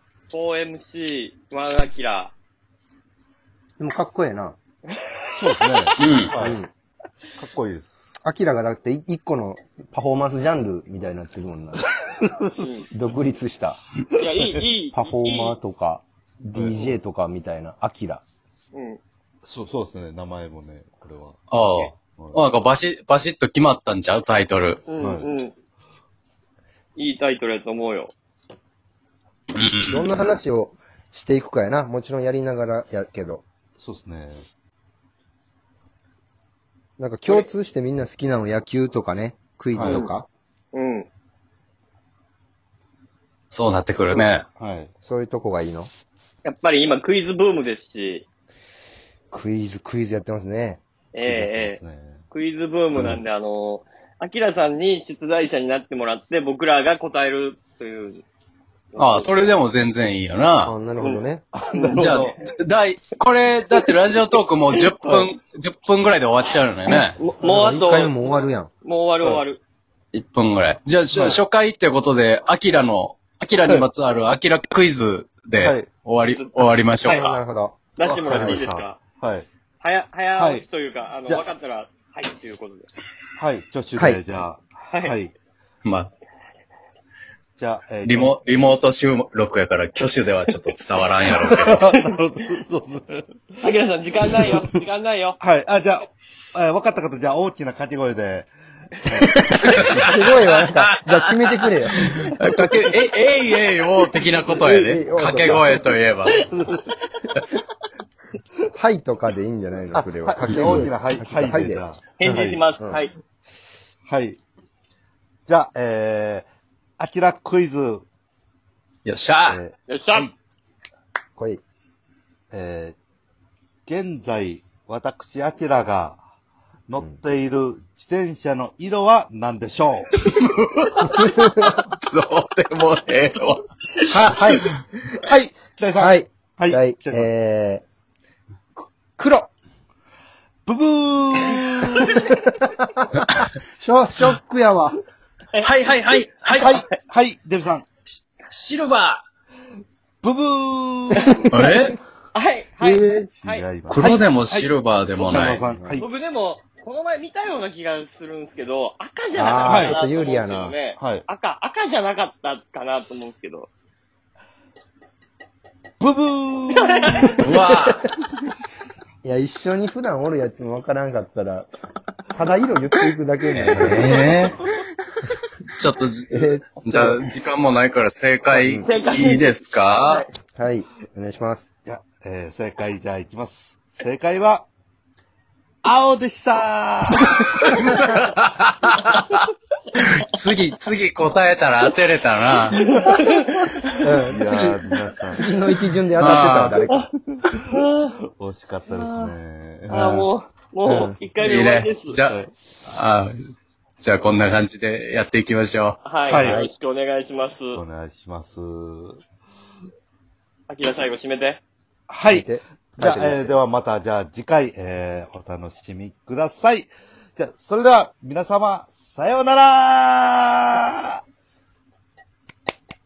4MC、ワンアキラ。でもかっこええな。い。そうですね。うん。はうい。んかっこいいです。アキラがだってい一個のパフォーマンスジャンルみたいになってるもんな。独立したいや、いい、いい。パフォーマいーとか、DJ とかみたいな、アキラ。いうん。そう、そうですね、名前もね、これは。ああ。なんかバシッ、バシッと決まったんちゃうタイトル。うん、うん。いいタイトルやと思うよ。うんどんな話をしていくかやな。もちろんやりながらやけど。そうですね。なんか共通してみんな好きなの野球とかね、クイズとか、うん。そうなってくるね。はい。そういうとこがいいのやっぱり今クイズブームですし、クイズ、クイズやってますね。ええええそうですねクイズブームなんで、あの、アキラさんに出題者になってもらって、僕らが答えるという。ああ、それでも全然いいよな。あなるほどね。じゃあ、だい、これ、だってラジオトークもう10分、10分ぐらいで終わっちゃうのよね。ももうあ一と、回目も終わるやん。もう終わる終わる。 1分ぐらい。じゃあ、し初回ってことで、アキラの、アキラにまつわるアキラクイズはいで終わり、終わりましょうなか。るほど。出してもらっていいですわりかましたはい。はや、はや押しというか、あの、じゃあ分かったら、はい、ということで。はい、挙手はいで、じゃあ。は。はいい。まあ、じゃあ、えーリモ、リモート収録やから挙手ではちょっと伝わらんやろうけど。 なるほどそうですねアキラさん、時間ないよ。時間ないよ。はい。あ、じゃあ、えーわかった方、じゃあ大きな掛け声で。すごいわ、なんか。じゃあ決めてくれよ。 かけ、え、えいえいおー的なことやえいえで。いおーとか掛け声といえば。はいとかでいいんじゃないのそれは。はい大きなはい、かけ声はいで、でじゃあ。返事します。はいはい。はい。じゃあ、えー、アキラクイズ、よっしゃー、えーよっしゃ、はい来い。えー現在、私、アキラが乗っている自転車の色は何でしょう、どうでもええわ。は、はい。はい、北井さん。はい。。はい。はい。北井さんえー、黒。ブブーショショックやはわ。いはいはい、はい、はい、はい、デブさん。シルバブブーー。えはい、はい。えーはい違います。黒でもシルバーでもなはいい。北山さんはい。僕でも、この前見たような気がするんですけど、赤じゃなかったかなと思あーうんですけちょどっと有ね。はい。赤、赤じゃなかったかなと思うんですけど。ブブーうわいや、一緒に普段おるやつもわからんかったら、ただ色言っていくだけになぁ。 る。えー、ちょっとじ、えーじゃあ、時間もないから正解正解いいですかはい。お願いします。じゃ、えー、正解じゃあいきます。正解は、青でしたー次、次答えたら当てれたな。うんい。やー、皆さ次の一巡で当たってたら誰か。ん、惜しかったですね。ああ、もう、もう、一い回いで終わりねです。。じゃあ、あじゃあこんな感じでやっていきましょはい、はいよろしくお願いします。お願いします。アキラ最後締めて。はい。でじゃあ、えーではまた、じゃあ次回、えー、お楽しみください。じゃあ、それでは、皆様、さようなら